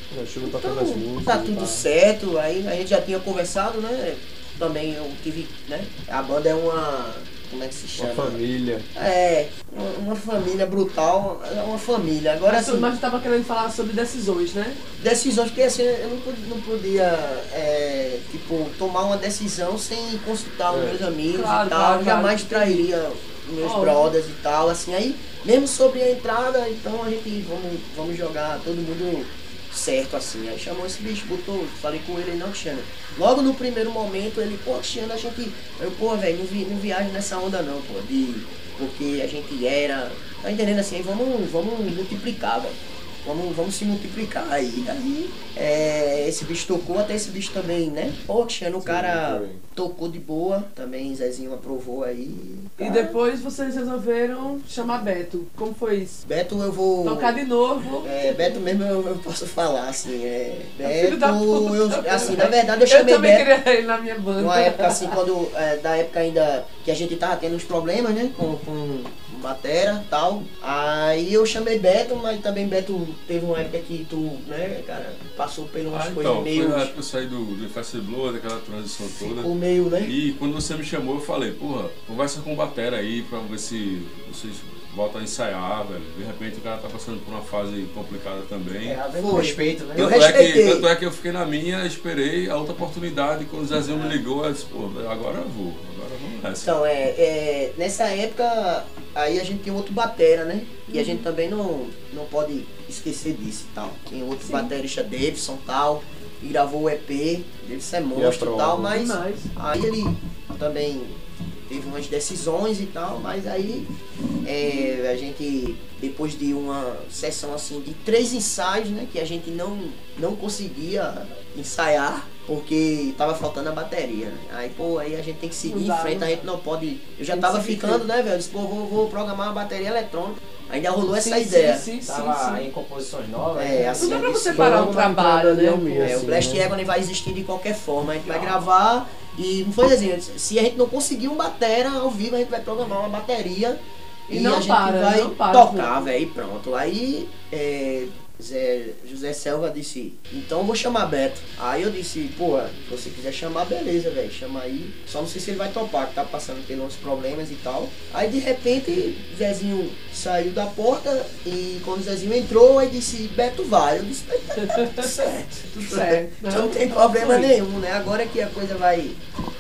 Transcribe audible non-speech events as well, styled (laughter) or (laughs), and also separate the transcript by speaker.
Speaker 1: As
Speaker 2: Então,
Speaker 1: músicas.
Speaker 2: tá tudo
Speaker 1: tal.
Speaker 2: certo, aí a gente já tinha conversado, né? Também eu tive, né? A banda é uma. Como é que se
Speaker 1: Uma
Speaker 2: chama?
Speaker 1: família.
Speaker 2: É, uma, uma família brutal, é uma família. Agora
Speaker 3: Mas,
Speaker 2: assim,
Speaker 3: mas tu tava querendo falar sobre decisões, né?
Speaker 2: decisões, porque assim, eu não podia, não podia é, tipo, tomar uma decisão sem consultar os
Speaker 1: É.
Speaker 2: meus amigos
Speaker 3: Claro,
Speaker 2: e tal.
Speaker 3: claro,
Speaker 2: Jamais
Speaker 3: claro.
Speaker 2: trairia os meus
Speaker 3: Óbvio.
Speaker 2: brothers e tal, assim, aí, mesmo sobre a entrada, então a gente vamos, vamos jogar todo mundo certo assim. Aí chamou esse bicho, botou, falei com ele, não, Cristiano. Logo no primeiro momento ele, pô, Cristiano, a gente. Eu, pô, velho, não, vi, não viaja nessa onda não, pô, de. Porque a gente era. Tá entendendo assim? Vamos, vamos multiplicar, velho. Vamos, vamos se multiplicar aí. Aí é, esse bicho tocou, até esse bicho também, né? Pô, Cristiano, o cara tocou de boa, também Zezinho aprovou aí.
Speaker 3: E depois vocês resolveram chamar Beto. Como foi isso?
Speaker 2: Beto eu vou.
Speaker 3: Tocar de novo.
Speaker 2: É, Beto mesmo eu, eu posso falar, assim, é.
Speaker 3: É filho
Speaker 2: Beto,
Speaker 3: da puta,
Speaker 2: eu, assim, na verdade eu
Speaker 3: Eu
Speaker 2: chamei
Speaker 3: também
Speaker 2: Beto.
Speaker 3: queria ele na minha banda.
Speaker 2: Numa época assim, quando. é, da época ainda que a gente tava tendo uns problemas, né? Com, com batera e tal. Aí eu chamei Beto, mas também Beto teve uma época que tu, né, cara, passou por umas
Speaker 4: Ah,
Speaker 2: coisas
Speaker 4: então,
Speaker 2: meio.
Speaker 4: foi na época que eu saí do, do Fast Blow, daquela transição toda.
Speaker 2: Ficou meio, né?
Speaker 4: E quando você me chamou, eu falei, porra, conversa com o Batera aí pra ver se vocês voltam a ensaiar, velho. De repente o cara tá passando por uma fase complicada também.
Speaker 5: É, respeito, né?
Speaker 2: Eu
Speaker 4: Tanto é, que,
Speaker 2: respeitei.
Speaker 4: tanto é que eu fiquei na minha, esperei a outra oportunidade. Quando o Zezinho me ligou, eu disse, pô, agora eu vou, agora vamos nessa.
Speaker 2: Então, é, é, nessa época, aí a gente tem outro batera, né? E a gente também não, não pode esquecer disso e tal. Tem outro
Speaker 3: Sim.
Speaker 2: baterista, Davidson e tal, e gravou o EP, Davidson é monstro e tal, mas
Speaker 3: Demais.
Speaker 2: aí ele também teve umas decisões e tal, mas aí é, a gente, depois de uma sessão assim de três ensaios, né? Que a gente não, não conseguia ensaiar. Porque tava faltando a bateria, né? Aí, pô, aí a gente tem que seguir
Speaker 3: Não
Speaker 2: em
Speaker 3: dá,
Speaker 2: frente, a gente não pode. Eu já tava ficando, né, velho? Eu disse, pô, vou, vou programar uma bateria eletrônica. Ainda rolou essa
Speaker 3: Sim,
Speaker 2: ideia.
Speaker 3: Sim, sim,
Speaker 5: Tava
Speaker 3: sim,
Speaker 5: em composições novas.
Speaker 2: É,
Speaker 5: né?
Speaker 2: assim,
Speaker 3: Não dá pra você parar o trabalho, né?
Speaker 2: É, o Blast
Speaker 1: né?
Speaker 2: Agony vai existir de qualquer forma. A gente vai gravar e foi assim. Se a gente não conseguir um batera ao vivo, a gente vai programar uma bateria
Speaker 3: E
Speaker 2: e,
Speaker 3: não
Speaker 2: a gente
Speaker 3: para,
Speaker 2: vai
Speaker 3: para,
Speaker 2: tocar, velho, e pronto. Aí é, Zé- José Selva disse, então vou chamar Beto. Aí eu disse, pô, se você quiser chamar, beleza, velho, chama aí. Só não sei se ele vai topar, que tá passando pelos problemas e tal. Aí de repente, Zezinho saiu da porta e quando o Zezinho entrou, aí disse, Beto vai. Eu disse, tá tudo certo. (laughs)
Speaker 3: Tudo certo.
Speaker 2: Então (laughs) não tem problema nenhum, né? Agora que a coisa vai.